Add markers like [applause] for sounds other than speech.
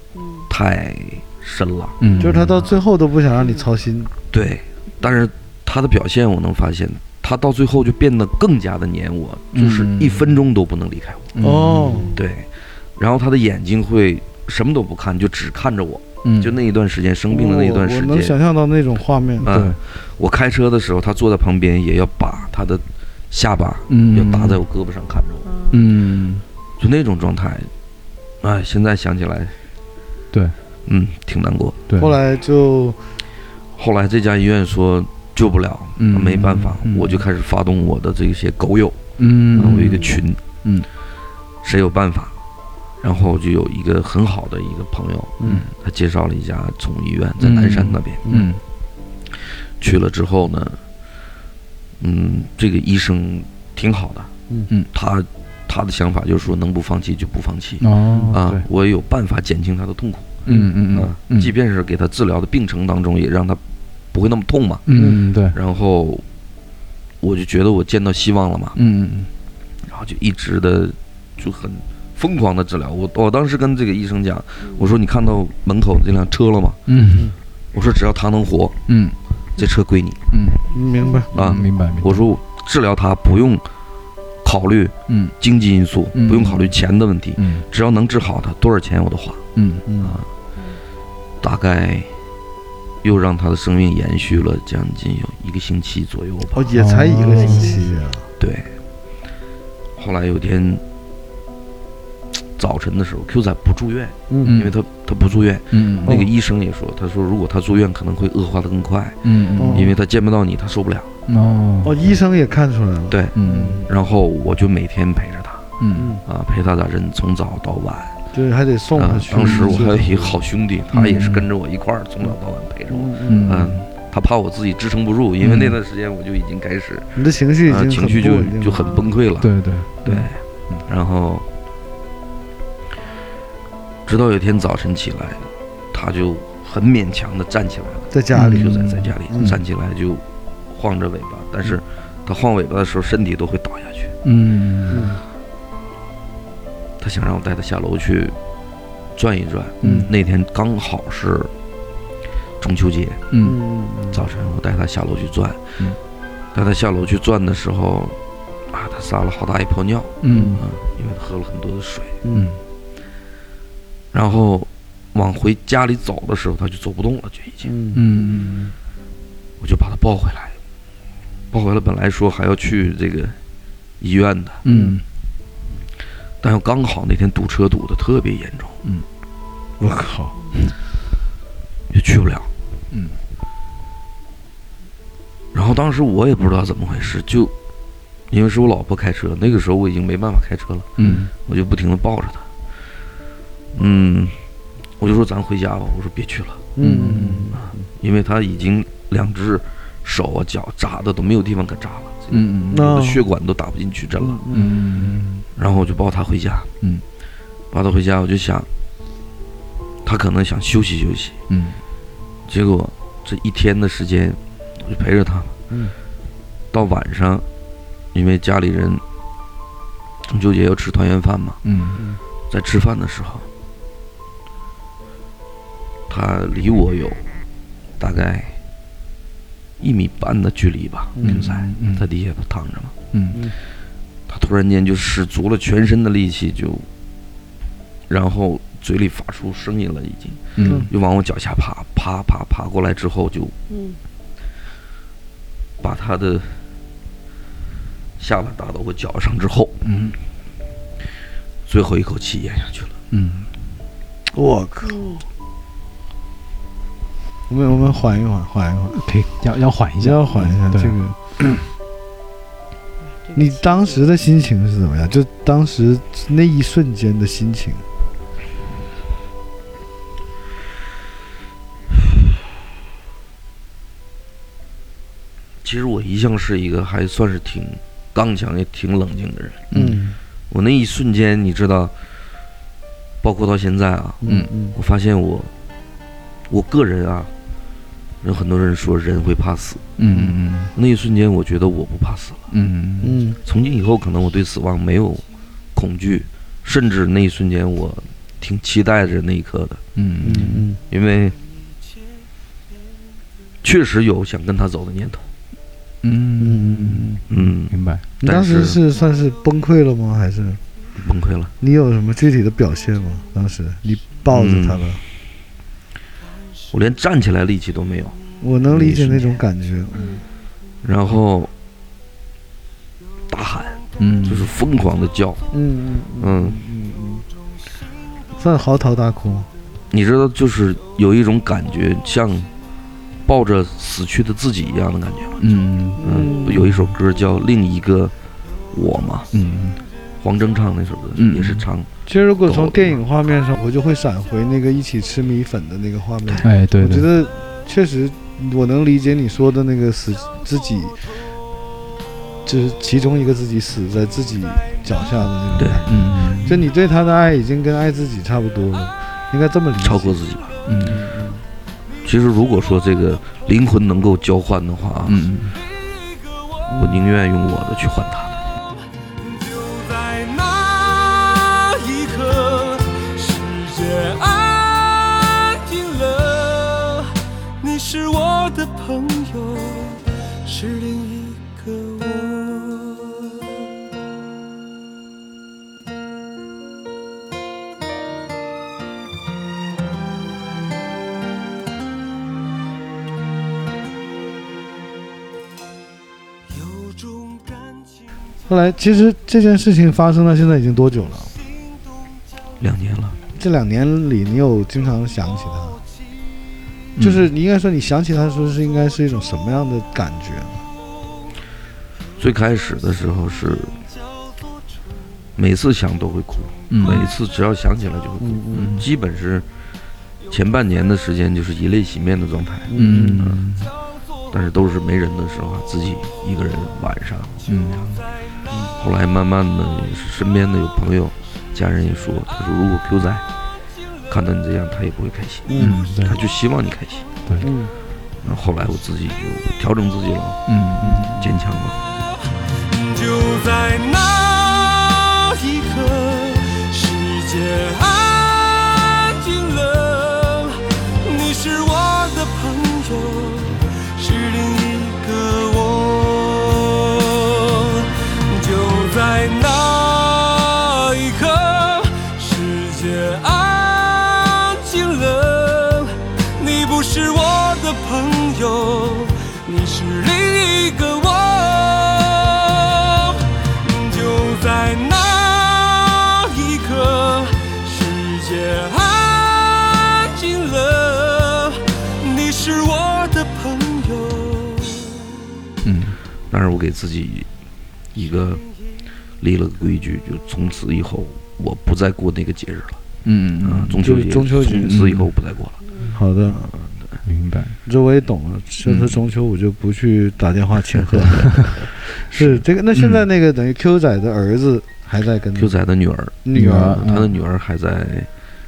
嗯太深了。嗯，就是他到最后都不想让你操心，对，但是他的表现我能发现，他到最后就变得更加的黏我，就是嗯一分钟都不能离开我。哦对，然后他的眼睛会什么都不看，就只看着我。嗯就那一段时间生病的那一段时我我能间，想象到那种画面。啊、对，我开车的时候，他坐在旁边也要把他的下巴嗯要搭在我胳膊上看着我，嗯就那种状态。哎，现在想起来，对，嗯，挺难过。对，后来就后来这家医院说救不了，嗯没办法，嗯我就开始发动我的这些狗友，嗯我有一个群，嗯，谁有办法，然后就有一个很好的一个朋友，嗯他介绍了一家宠物医院，在南山那边，嗯去了之后呢，嗯，这个医生挺好的，嗯嗯，他他的想法就是说能不放弃就不放嗯弃。哦啊，我有办法减轻他的痛苦嗯嗯啊，嗯，即便是给他治疗的病程当中，也让他不会那么痛嘛。嗯对，然后我就觉得我见到希望了嘛，嗯然后就一直的就很疯狂的治疗。我我当时跟这个医生讲，我说你看到门口这辆车了吗？嗯我说只要他能活，嗯这车归你嗯明白，啊。明白明白，我说我治疗他不用考虑嗯经济因素，嗯不用考虑钱的问题，嗯只要能治好他，多少钱我都花。嗯嗯啊大概又让他的生命延续了将近有一个星期左右吧。哦，也才一个星期哦啊，对，后来有一天早晨的时候，Q 仔不住院，嗯因为他他不住院，嗯那个医生也说，他说如果他住院可能会恶化的更快，嗯因为他见不到你，他受不了。哦哦，医生也看出来了，对，嗯然后我就每天陪着他嗯嗯，啊，陪他打针，从早到晚就是还得送啊他。去。嗯当时我还有一一个好兄弟，他也是跟着我一块儿从早到晚陪着我。嗯，嗯他怕我自己支撑不住，因为那段时间我就已经开始你的情嗯绪已啊经情绪很不就稳定了就很崩溃了。对对对嗯，然后直到有一天早晨起来，他就很勉强的站起来了，在家里就在在家里嗯站起来就晃着尾巴，但是他晃尾巴的时候身体都会倒下去。嗯嗯他想让我带他下楼去转一转。嗯那天刚好是中秋节嗯嗯早晨，我带他下楼去转嗯，带他下楼去转的时候，啊，他撒了好大一泡尿，嗯因为他喝了很多的水。嗯然后往回家里走的时候，他就走不动了，就已经，嗯嗯我就把他抱回来，抱回来本来说还要去这个医院的，嗯但又刚好那天堵车堵的特别严重，我靠，就去不了，嗯。然后当时我也不知道怎么回事，就因为是我老婆开车，那个时候我已经没办法开车了，嗯我就不停的抱着他，嗯，我就说咱回家吧，我说别去了，嗯因为他已经两只手啊脚扎的都没有地方可扎了。嗯我那的血管都打不进去针了。嗯嗯然后我就抱他回家，嗯，抱他回家，我就想，他可能想休息休息。嗯结果这一天的时间，我就陪着他了。嗯，到晚上，因为家里人中秋节要吃团圆饭嘛，嗯在吃饭的时候，他离我有大概一米半的距离吧，嗯就在嗯在地下躺着嘛。嗯他突然间就使足了全身的力气，就，然后嘴里发出声音了，已经嗯又往我脚下爬，爬爬爬过来之后，就嗯把他的下巴打到我脚上之后，嗯最后一口气咽下去了。嗯我靠，我们我们缓一缓，缓一缓，可以要要缓一下，要缓一下嗯对这个。你当时的心情是怎么样？就当时那一瞬间的心情，其实我一向是一个还算是挺刚强也挺冷静的人。嗯我那一瞬间，你知道，包括到现在啊，嗯嗯我发现我，我个人啊，有很多人说人会怕死，嗯嗯那一瞬间我觉得我不怕死了。嗯嗯嗯从今以后，可能我对死亡没有恐惧，甚至那一瞬间我挺期待着那一刻的，嗯嗯嗯因为确实有想跟他走的念头。嗯嗯，嗯，明白。你当时但是是算是崩溃了吗？还是崩溃了。你有什么具体的表现吗？当时你抱着他了，我连站起来力气都没有。我能理解那种感觉。嗯然后大喊，嗯，就是疯狂的叫。嗯嗯，嗯嗯，算嚎啕大哭。你知道，就是有一种感觉，像抱着死去的自己一样的感觉吗？嗯嗯，有一首歌叫《另一个我》嘛，嗯黄征唱那首歌嗯也是唱。其实如果从电影画面上，我就会闪回那个一起吃米粉的那个画面。哎，对我觉对，得确实，我能理解你说的那个死自己，就是其中一个自己死在自己脚下的那种对感嗯觉。就你对他的爱已经跟爱自己差不多了，应该这么理解。超过自己吧。嗯其实，如果说这个灵魂能够交换的话啊，嗯我宁愿用我的去换他的。就在那一刻，世界安静了。你是我的朋友，是另一个我。有种感情。后来，其实这件事情发生到现在已经多久了？两年了，这两年里，你有经常想起他？嗯，就是你应该说，你想起他的时候是应该是一种什么样的感觉？最开始的时候是每次想都会哭，嗯每次只要想起来就会哭。嗯嗯基本是前半年的时间就是以泪洗面的状态，嗯但是都是没人的时候啊，自己一个人晚上。嗯后来慢慢的，也是身边的有朋友、家人也说，他说如果 Q 仔看到你这样，他也不会开心，嗯对他就希望你开心。嗯然后后来我自己就调整自己了，嗯坚强了。就在那一刻，世界安静了。你是我的朋友，是另一个我。就在那一刻，世界安静了。你不是我的朋友，你是另一个我。就在那一刻，世界安静了。你是我的朋友，嗯但是我给自己一个立了个规矩，就从此以后我不再过那个节日了嗯啊，嗯，中秋就是节，中秋节嗯从此以后我不再过了。好的，明白。这我也懂了。这次中秋我就不去打电话庆贺。嗯 [laughs] 是这个，那现在那个等于 Q 仔的儿子还在跟 Q 仔的女儿，嗯女儿嗯他的女儿还在